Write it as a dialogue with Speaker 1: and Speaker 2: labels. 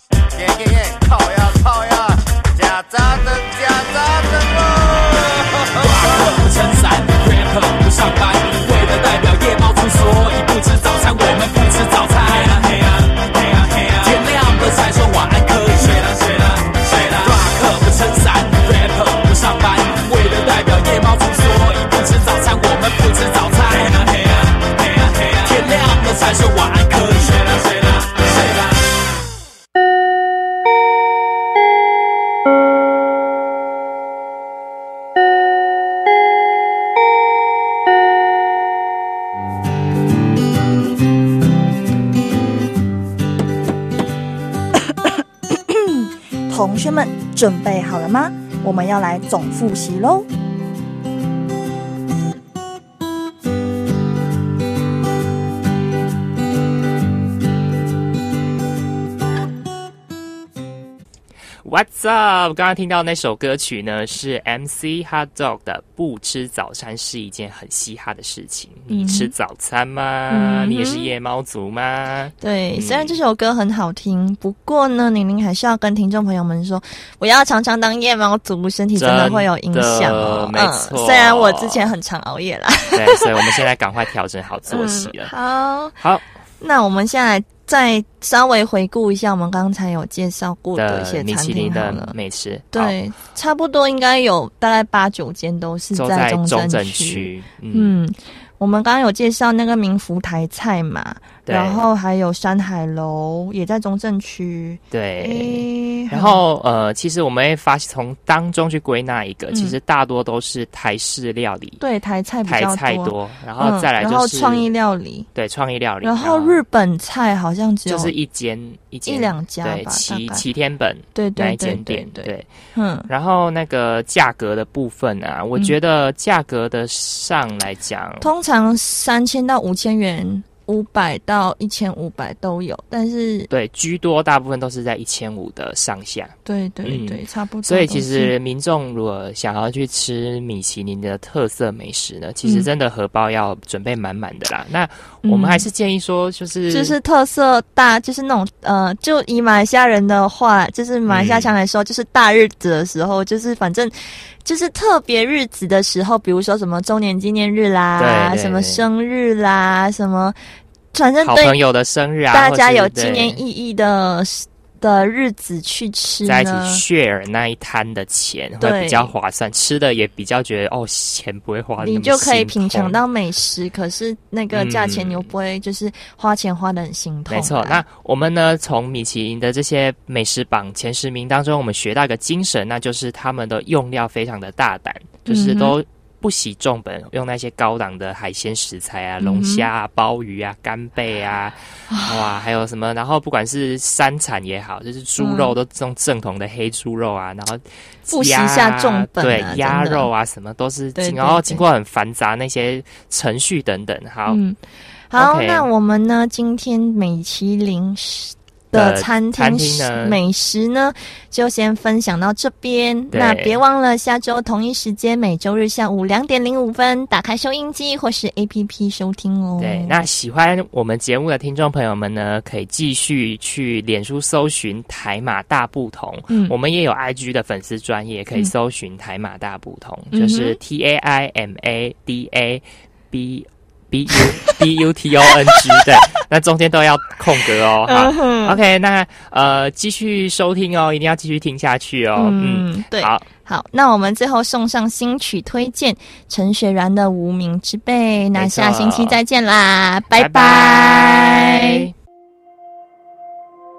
Speaker 1: 耶耶耶，烤呀烤呀，假炸的假炸的喽！
Speaker 2: Rapper 不撑伞，Rapper 不上班，为了代表夜猫族，所以不吃早餐，我们不吃早餐。嘿呀嘿呀嘿呀嘿呀，天亮了才说晚安可以。睡啦睡啦睡啦，Rapper 不撑伞，Rapper 不上班，为了代表夜猫族，所以不吃早餐，我们不吃早餐。嘿呀嘿呀嘿呀嘿呀，天亮了才说晚安可以。睡啦睡啦睡啦。
Speaker 3: 同学们准备好了吗？我们要来总复习喽。
Speaker 4: What's up？刚刚听到那首歌曲呢，是 MC Hot Dog 的《不吃早餐是一件很嘻哈的事情》。你吃早餐吗？
Speaker 5: 嗯哼
Speaker 4: 你也是夜猫族 吗？
Speaker 5: 对，
Speaker 4: 嗯
Speaker 5: 虽然这首歌很好听，不过呢，玲玲还是要跟听众朋友们说，不要常常当夜猫族，身体真的会有影响哦。
Speaker 4: 真的没错
Speaker 5: 嗯，虽然我之前很常熬夜啦。
Speaker 4: 对，所以我们现在赶快调整好作息了。
Speaker 5: 好，
Speaker 4: 好，
Speaker 5: 那我们现在再稍微回顾一下我们刚才有介绍过的一些
Speaker 4: 的呃米
Speaker 5: 餐
Speaker 4: 其
Speaker 5: 厅
Speaker 4: 林
Speaker 5: 好
Speaker 4: 的
Speaker 5: 了。
Speaker 4: 美食，好
Speaker 5: 对，差不多应该有大概八九间都是
Speaker 4: 都
Speaker 5: 在
Speaker 4: 在中
Speaker 5: 正
Speaker 4: 正。区，嗯，
Speaker 5: 嗯，我们刚刚有介绍那个民福台菜嘛，
Speaker 4: 对
Speaker 5: 然后还有山海楼也在中正区。
Speaker 4: 对。
Speaker 5: 诶
Speaker 4: 然后呃，其实我们会发从当中去归纳一个，
Speaker 5: 嗯
Speaker 4: 其实大多都是台式料理，
Speaker 5: 对台菜比
Speaker 4: 台
Speaker 5: 较
Speaker 4: 菜多，然后再来
Speaker 5: 嗯、然
Speaker 4: 就
Speaker 5: 后
Speaker 4: 是
Speaker 5: 创意料理，
Speaker 4: 对创意料理，
Speaker 5: 然后日本菜好像只有
Speaker 4: 就是一间一间
Speaker 5: 一两家
Speaker 4: 对
Speaker 5: 吧
Speaker 4: 齐
Speaker 5: 大概
Speaker 4: 齐天本
Speaker 5: 对
Speaker 4: 那
Speaker 5: 对
Speaker 4: 一
Speaker 5: 对
Speaker 4: 间
Speaker 5: 对
Speaker 4: 店，
Speaker 5: 对，嗯
Speaker 4: 然后那个价格的部分啊，我
Speaker 5: 嗯
Speaker 4: 觉得价格的上来讲，
Speaker 5: 通常三千到五千元，五百到一千五百都有，但是
Speaker 4: 对居多大部分都是在一千五的上下。
Speaker 5: 对对
Speaker 4: 嗯
Speaker 5: 对，差不多都是。
Speaker 4: 所以其实民众如果想要去吃米其林的特色美食呢，其实
Speaker 5: 嗯
Speaker 4: 真的荷包要准备满满的啦。那我们
Speaker 5: 嗯
Speaker 4: 还是建议说，就是
Speaker 5: 就是特色大，就是那种呃，就以马来西亚人的话，就是马来西亚腔来说，就是大日子的时候，就是反正就是特别日子的时候，比如说什么周年纪念日啦，
Speaker 4: 对对
Speaker 5: 什么
Speaker 4: 对
Speaker 5: 生日啦，什么，反正
Speaker 4: 好
Speaker 5: 对
Speaker 4: 朋友的生日啊，
Speaker 5: 大家
Speaker 4: 或是
Speaker 5: 有纪念
Speaker 4: 对
Speaker 5: 意义的的日子去吃
Speaker 4: 在一起
Speaker 5: 呢。
Speaker 4: share 那一摊的钱会
Speaker 5: 对
Speaker 4: 比较划算，吃的也比较觉得哦，钱不会花那么
Speaker 5: 你就可以
Speaker 4: 心
Speaker 5: 品尝
Speaker 4: 痛
Speaker 5: 到美食，可是那个价钱
Speaker 4: 嗯
Speaker 5: 你又不会就是花钱花的很心痛啊、
Speaker 4: 没错，那我们呢，从米其林的这些美食榜前十名当中，我们学到一个精神，那就是他们的用料非常的大胆，就是
Speaker 5: 嗯
Speaker 4: 都不惜重本，用那些高档的海鲜食材啊，
Speaker 5: 嗯哼
Speaker 4: 龙虾啊、鲍鱼啊、干 贝啊，哇，还有什么？然后不管是山产也好，就是猪肉都用正统的黑猪肉啊，然后
Speaker 5: 不惜
Speaker 4: 鸭
Speaker 5: 下重本啊
Speaker 4: 对，鸭
Speaker 5: 真的
Speaker 4: 肉啊，什么都是经，
Speaker 5: 对对
Speaker 4: 然后
Speaker 5: 对
Speaker 4: 经过很繁杂那些程序等等，好，
Speaker 5: 嗯，好
Speaker 4: OK
Speaker 5: 那我们呢？今天美其林
Speaker 4: 的
Speaker 5: 的餐
Speaker 4: 餐
Speaker 5: 厅
Speaker 4: 厅呢
Speaker 5: 美食呢，就先分享到这边。
Speaker 4: 对
Speaker 5: 那别忘了下周同一时间，每周日下午两点零五分，打开收音机或是 APP 收听哦。
Speaker 4: 对，那喜欢我们节目的听众朋友们呢，可以继续去脸书搜寻“台马大不同”，
Speaker 5: 嗯
Speaker 4: 我们也有 IG 的粉丝专业，可以
Speaker 5: 嗯
Speaker 4: 搜寻“台马大不同”，
Speaker 5: 嗯哼
Speaker 4: 就是 T A I M A D A B B U B U T O N G，对， 那中间都要空格哦。
Speaker 5: 嗯
Speaker 4: 好，OK，那呃，继续收听哦，一定要继续听下去哦。嗯，
Speaker 5: 嗯，对。
Speaker 4: 好，
Speaker 5: 好，那我们最后送上新曲推荐陈雪然的《无名之辈》，那
Speaker 4: 没错
Speaker 5: 下星期再见啦，拜拜
Speaker 4: 拜